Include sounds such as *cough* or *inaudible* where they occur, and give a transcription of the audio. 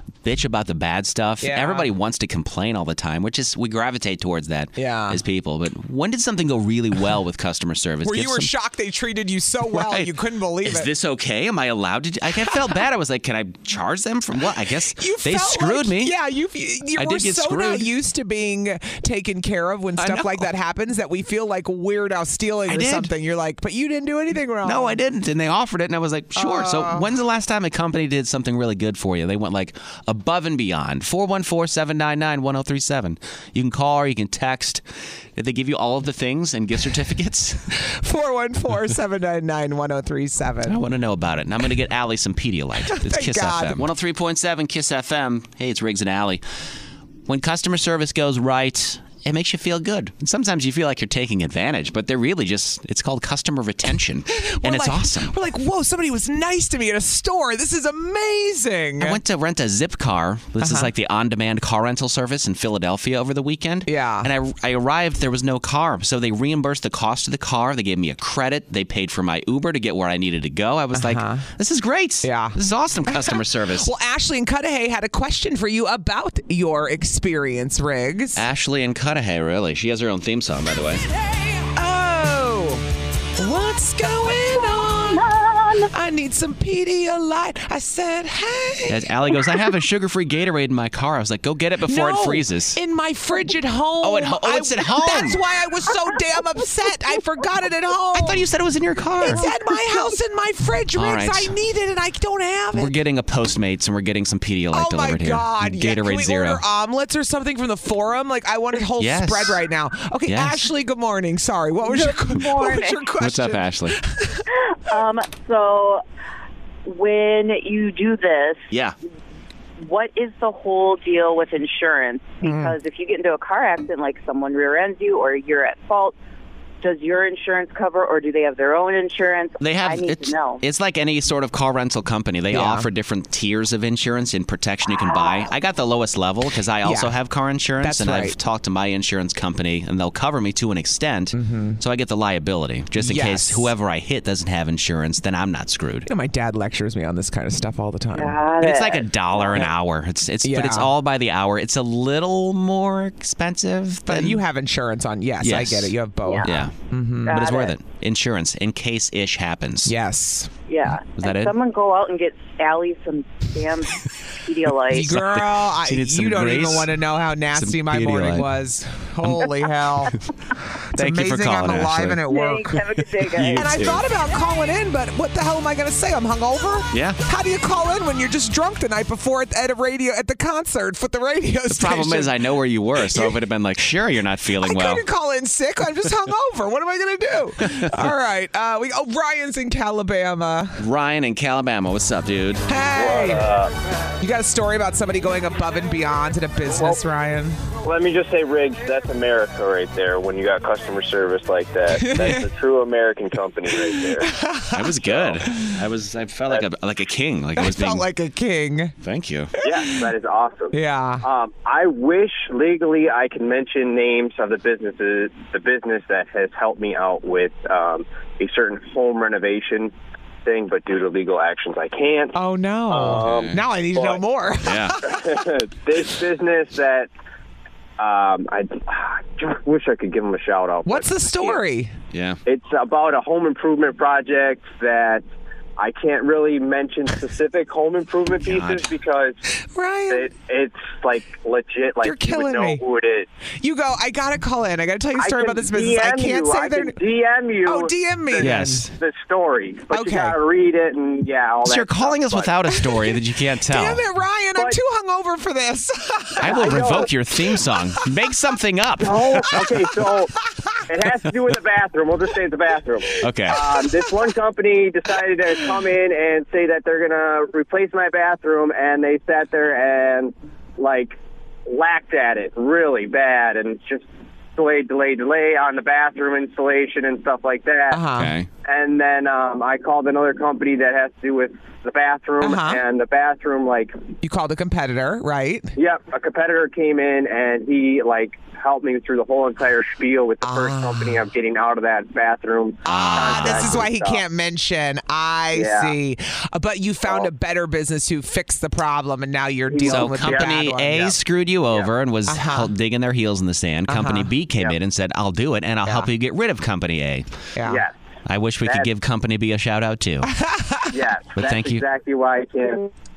bitch about the bad stuff. Yeah. Everybody wants to complain all the time, which is we gravitate towards that Yeah. as people. But when did something go really well with customer service? Where Give you were some- shocked they treated you so well, Right. you couldn't believe Is it. this okay? Am I allowed to? Do- like, I felt bad. I was like, can I charge them from what? I guess *laughs* You they felt screwed like- me. Yeah, you you I were did get so not screwed. used to being taken care of when I stuff like know. that happens that we feel like weird out stealing I or did. something. You're like, but you didn't do anything wrong. No, I didn't. And they offered it, and I was like, sure. Oh. so when's the last time a company did something really good for you? They went like above and beyond. 414 799 1037. 7. oh You can call her, you can text. Did they give you all of the things and gift certificates? *laughs* 414 799 I 1037. want to know about it. And I'm going to get Allie some *laughs* Pedialyte. It's Thank Kiss God. FM. 103.7 Kiss FM. Hey, it's Riggs and Allie. When customer service goes right, it makes you feel good. And sometimes you feel like you're taking advantage, but they're really just, it's called customer retention. and *laughs* We're it's like- awesome. We're like, whoa, somebody was nice to me at a store. This is amazing. I went to rent a zip car. This Uh-huh. is like the on demand car rental service in Philadelphia over the weekend. Yeah. And I, I arrived, there was no car. So they reimbursed the cost of the car. They gave me a credit. They paid for my Uber to get where I needed to go. I was like, this is great. Uh-huh. Yeah. This is awesome customer *laughs* service. well, Ashley and Cudahy had a question for you about your experience, Riggs. Ashley and Cudahy, really. She has her own theme song, by the way. Oh, what's going on? I need some Pedialyte. I said, hey. As Allie goes, I have a sugar free Gatorade in my car. I was like, go get it before No, it freezes. In my fridge at home. Oh, at ho- oh, I- it's at home. That's why I was so damn upset. I forgot it at home. I thought you said it was in your car. It's at *laughs* my house in my fridge, All Riggs. right. I need it and I don't have it. We're getting a Postmates and we're getting some Pedialyte oh delivered my God! here. yeah. Gatorade Can we Zero. order omelets or something from the forum? Like I want a whole Oh. Yes. spread right now. Okay, Yes. Ashley. Good morning. Sorry. What was your *laughs* What was your question? What's up, Ashley? *laughs* Um, so when you do this, Yeah. what is the whole deal with insurance? Mm-hmm. Because if you get into a car accident, like someone rear ends you or you're at fault, does your insurance cover or do they have their own insurance? They have I need it's, to know. it's like any sort of car rental company. They offer different tiers of insurance and protection you can buy. I got the lowest level because I also Yeah. have car insurance That's and I've right. talked to my insurance company and they'll cover me to an extent. So I get the liability just in Mm-hmm. Yes. case whoever I hit doesn't have insurance, then I'm not screwed. You know, my dad lectures me on this kind of stuff all the time. Got It's it. like a dollar an hour. It's it's but it's Yeah. all by the hour. It's a little more expensive, But than you have insurance on. Yes, I Yes. get it. You have both. Mm-hmm. yeah. But Got it's worth it. Insurance in case ish happens. Yes. Yeah. Was that And it? Someone go out and get Allie some *laughs* damn Pedialyte. Girl, I, She needs you some don't grace, even want to know how nasty my Pedialyte. morning was. *laughs* Holy hell. It's Thank you for amazing calling, I'm Ashley. alive and at Thanks. work. Have a good *laughs* day, guys. You And I too. thought about calling in, but what the hell am I going to say? I'm hungover. Yeah. How do you call in when you're just drunk the night before at, at a radio at the concert with the radio The problem is I know where you were, so I would have been like, sure, you're not feeling I well. couldn't call in sick. I'm just hungover. what am I *laughs* going to do? All right. Uh, we. Oh, Ryan's in Calabama. Ryan in Calabama, what's up, dude? Hey. You got a story about somebody going above and beyond in a business, Ryan? *laughs* Let me just say, Riggs, that's America right there. When you got customer service like that, that's a true American company right there. *laughs* I was *laughs* good. I was. I felt like a like a king. Like I I was being. felt like a king. Thank you. Yeah, that is awesome. Yeah. Um, I wish legally I could mention names of the businesses, the business that has helped me out with um, a certain home renovation thing, but due to legal actions, I can't. Um, Oh no! now I need to know but- more. Yeah. this business that um, I I just wish I could give them a shout out. but What's the I can't. story? Yeah. It's about a home improvement project that I can't really mention specific home *laughs* improvement pieces because Oh Ryan, it, it's like legit. Like You're you killing would know me. who it is. you go. I gotta call in. I gotta tell you a I story can about this business. I DM can't you. say I their. can DM you. Oh, DM me. then. Yes. The story, but Okay. you gotta read it and yeah, all So that. you're calling us stuff, but- without a story that you can't tell. *laughs* Damn it, Ryan! I'm But- too hungover for this. *laughs* I will revoke your theme song. Make something up. Oh, okay, *laughs* so it has to do with the bathroom. We'll just say it's the bathroom. Okay. Um, this one company decided to come in and say that they're gonna replace my bathroom, and they sat there and like lacked at it really bad, and just delay, delay, delay on the bathroom installation and stuff like that. Uh-huh. Okay. And then um, I called another company that has to do with the bathroom, Uh-huh. and the bathroom like You called a competitor, right? Yep, a competitor came in and he like helped me through the whole entire spiel with the first company of getting out of that bathroom. Ah, this is why he Stuff. can't mention. I Yeah. see. Uh, But you found a better business who fixed the problem, and now you're dealing So with company the bad one. A Yeah. Uh-huh. screwed you over and was hel- digging their heels in the sand. Company B came in and said, "I'll do it and I'll help you get rid of company A." Yeah. Yes, I wish we could That's- give company B a shout out *laughs* too. *laughs* yes. But That's thank you. exactly why I can't.